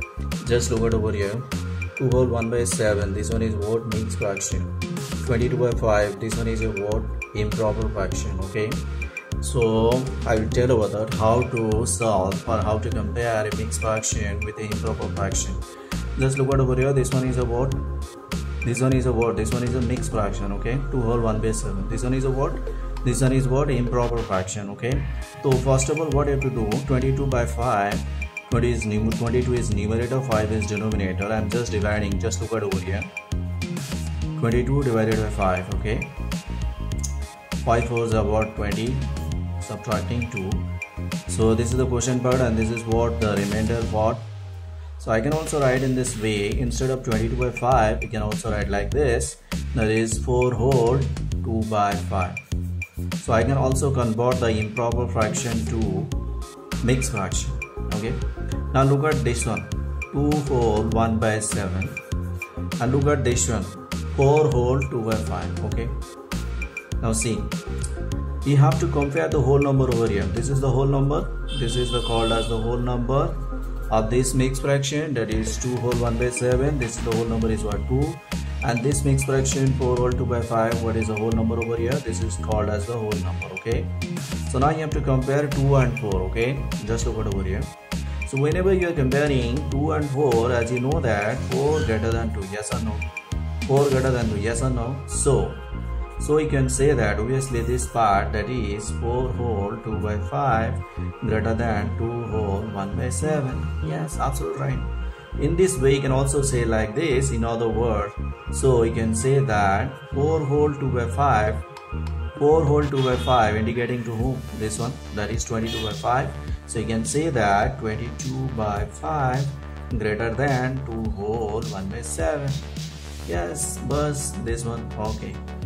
Just look at over here. 2 whole 1 by 7 this one is what mixed fraction. 22 by 5 this one is a what improper fraction okay? So i will tell about that how to solve or how to compare a mixed fraction with an improper fraction just look at over here. This one is a what this one is a what this one is a mixed fraction okay? 2 whole 1 base 7 this one is a what this one is what improper fraction okay? So first of all what you have to do 22 by 5 20 is 22 is numerator 5 is denominator. I'm just dividing just look at over here. 22 divided by 5 okay? 5 fours are what 20 subtracting 2 so this is the question part and this is what the remainder part so I can also write in this way instead of 22 by 5 you can also write like this that is 4 whole 2 by 5 so I can also convert the improper fraction to mixed fraction okay? Now look at this one 2 whole 1 by 7 and look at this one 4 whole 2 by 5 okay? Now see we have to compare the whole number over here. This is the whole number this is the called as the whole number of this mixed fraction that is 2 whole 1 by 7 this the whole number is what 2 and this mixed fraction 4 whole 2 by 5 what is the whole number over here? This is called as the whole number okay? So now you have to compare 2 and 4 okay? Just look at over here. So whenever you are comparing 2 and 4 as you know that 4 greater than 2 yes or no? 4 greater than 2 yes or no? So so you can say that obviously this part that is 4 whole 2 by 5 greater than 2 whole 1 by 7. Yes, absolutely right. In this way you can also say like this in other words. So you can say that 4 whole 2 by 5 4 whole 2 by 5 indicating to whom? This one that is 22 by 5. So you can say that 22 by 5 greater than 2 whole 1 by 7. Yes, bus this one okay